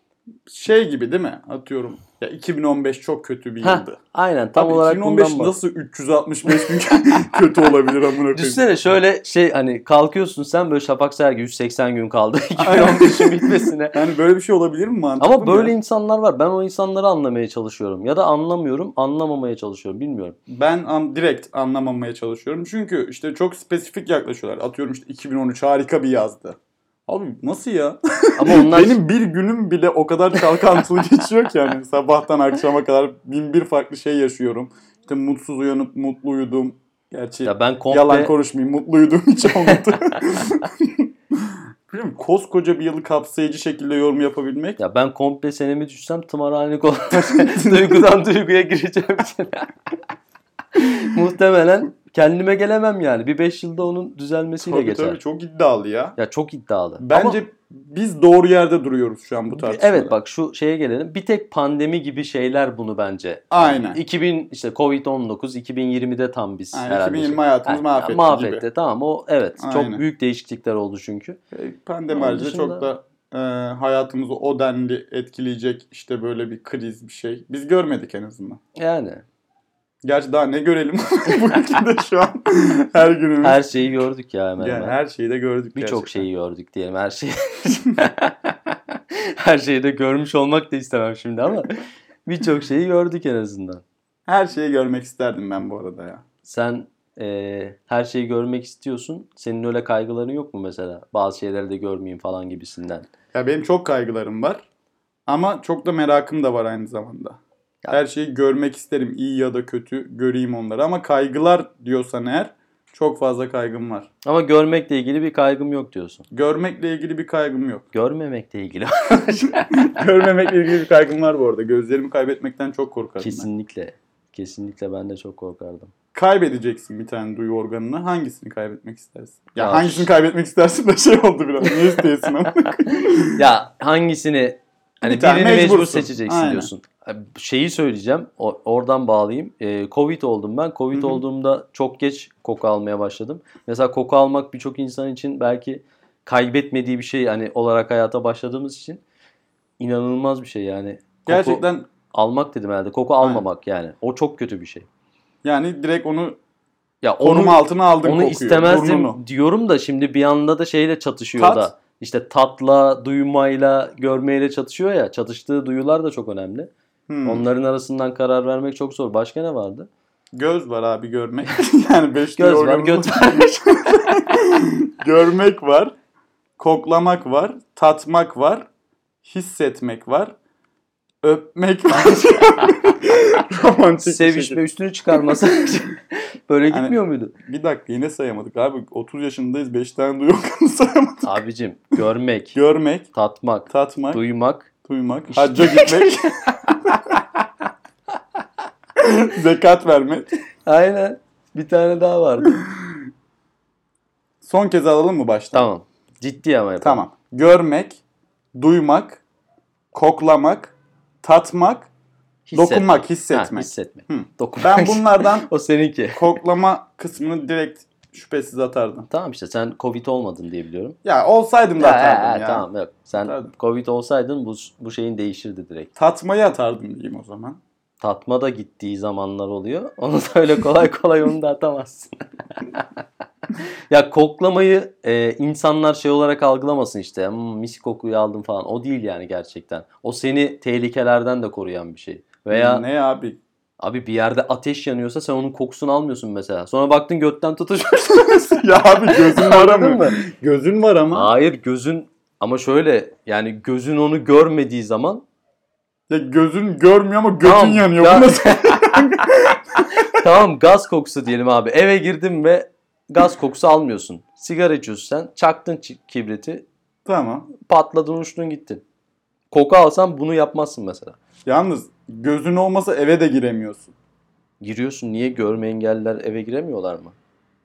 Şey gibi değil mi? Atıyorum. Ya 2015 çok kötü bir Heh, yıldı. Aynen tam Tam Abi olarak 2015 bundan bak. nasıl 365 gün kötü olabilir amına koyayım. Düşünsene şöyle şey hani kalkıyorsun sen böyle şafak sergi 180 gün kaldı 2015'in bitmesine. Yani böyle bir şey olabilir mi mantıklı Ama mı böyle ya? insanlar var. Ben o insanları anlamaya çalışıyorum. Ya da anlamıyorum, anlamamaya çalışıyorum. Bilmiyorum. Ben an- direkt anlamamaya çalışıyorum. Çünkü işte çok spesifik yaklaşıyorlar. Atıyorum işte 2013 harika bir yazdı. Abi nasıl ya? Ama onlar Benim bir günüm bile o kadar çalkantılı geçiyor ki yani sabahtan akşama kadar bin bir farklı şey yaşıyorum. İşte mutsuz uyanıp mutlu uyudum. Gerçi Ya ben komple yalan konuşmayayım mutlu uyudum hiç olmadı. Bilmiyorum, koskoca bir yılı kapsayıcı şekilde yorum yapabilmek. ya ben komple senemi düşsem tımarhanelik olmaz. Duygudan duyguya gireceğim sene. Muhtemelen kendime gelemem yani. Bir 5 yılda onun düzelmesiyle Tabii geçer. tabii çok iddialı ya. Ya çok iddialı. Bence biz doğru yerde duruyoruz şu an bu Ama- tartışmada. evet bak şu şeye gelelim. Bir tek pandemi gibi şeyler bunu bence. Aynen. 2000 işte Covid-19 2020'de tam biz Yani herhalde. şey- 2020 hayatımız Ha, mahvetti, mahvetti. Tamam o evet Aynen. çok büyük değişiklikler oldu çünkü. gibi. E, Pandemi Onun haricinde dışında- çok da e, hayatımızı o denli etkileyecek işte böyle bir kriz bir şey. Biz görmedik en azından. Yani Gerçi daha ne görelim bu ülkede şu an her günümüz. her şeyi gördük ya hemen. yani hemen. her şeyi de gördük Birçok gerçekten. şeyi gördük diyelim her şeyi. her şeyi de görmüş olmak da istemem şimdi ama birçok şeyi gördük en azından. Her şeyi görmek isterdim ben bu arada ya. Sen eee, her şeyi görmek istiyorsun. Senin öyle kaygıların yok mu mesela? Bazı şeyleri de görmeyeyim falan gibisinden. Ya benim çok kaygılarım var. Ama çok da merakım da var aynı zamanda. Ya- Her şeyi görmek isterim. iyi ya da kötü göreyim onları. Ama kaygılar diyorsan eğer çok fazla kaygım var. Ama görmekle ilgili bir kaygım yok diyorsun. Görmekle ilgili bir kaygım yok. Görmemekle ilgili Görmemekle ilgili bir kaygım var bu arada. Gözlerimi kaybetmekten çok korkarım ben. kesinlikle. Kesinlikle ben de çok korkardım. Kaybedeceksin bir tane duyu organını. Hangisini kaybetmek istersin? Ya, Ya hangisini kaybetmek istersin de şey oldu biraz. Ne istiyorsun ama? Ya hangisini hani Bir tane birini mecbur mecbursun. seçeceksin Aynen. diyorsun. Şeyi söyleyeceğim. o- Oradan bağlayayım. Ee, Covid oldum ben. Covid Hı hı. olduğumda çok geç koku almaya başladım. Mesela koku almak birçok insan için belki kaybetmediği bir şey hani olarak hayata başladığımız için inanılmaz bir şey yani. Koku- Gerçekten almak dedim herhalde. Koku almamak yani. O çok kötü bir şey. Yani direkt onu Ya konum onu, altına aldın onu kokuyor. istemezdim Burnunu. diyorum da şimdi bir anda da şeyle çatışıyor Tat. da. İşte tatla, duymayla, görmeyle çatışıyor ya. Çatıştığı duyular da çok önemli. Hmm. Onların arasından karar vermek çok zor. Başka ne vardı? Göz var abi görmek. yani beş duyu Göz var, organımız- göt Görmek var. Koklamak var. Tatmak var. Hissetmek var. Öpmek var. Romantik bir şekilde. Sevişme üstünü çıkarması. Böyle Yani- gitmiyor muydu? Bir dakika yine sayamadık abi. 30 yaşındayız 5 tane duyu organı sayamadık. Abicim görmek, Görmek, tatmak, tatmak, duymak. duymak, hacca gitmek. Zekat vermek. Aynen. Bir tane daha vardı. Son kez alalım mı baştan? tamam. Ciddi ama yapalım. Tamam. Görmek, duymak, koklamak, tatmak, Hissetmek. dokunmak, Ha, hissetmek. hissetmek. Hı. Dokunmak. ben bunlardan o seninki. koklama kısmını direkt şüphesiz atardım. Tamam işte sen Covid olmadın diye biliyorum. Ya olsaydım da Ha, ha, atardım ha, ya. e, Tamam yok. Sen Atardım. Covid olsaydın bu bu şeyin değişirdi direkt. Tatmayı atardım diyeyim o zaman. Tatma da gittiği zamanlar oluyor. Onu da öyle kolay kolay onu da atamazsın. ya koklamayı e, insanlar şey olarak algılamasın işte. Hmm, mis kokuyu aldım falan. O değil yani gerçekten. O seni tehlikelerden de koruyan bir şey. Veya Hmm, Ne abi? abi bir yerde ateş yanıyorsa sen onun kokusunu almıyorsun mesela. Sonra baktın götten tutuşmuş. ya abi gözün var Anladın ama. mı? Gözün var ama. Hayır gözün ama şöyle yani gözün onu görmediği zaman Ya gözün görmüyor ama götün Tamam, yanıyor. ya- Bu nasıl? tamam gaz kokusu diyelim abi eve girdim ve gaz kokusu almıyorsun. Sigara içiyorsun sen çaktın çi- kibriti tamam. patladın uçtun gittin. Koku alsan bunu yapmazsın mesela. Yalnız gözün olmasa eve de giremiyorsun. Giriyorsun niye görme engelliler eve giremiyorlar mı?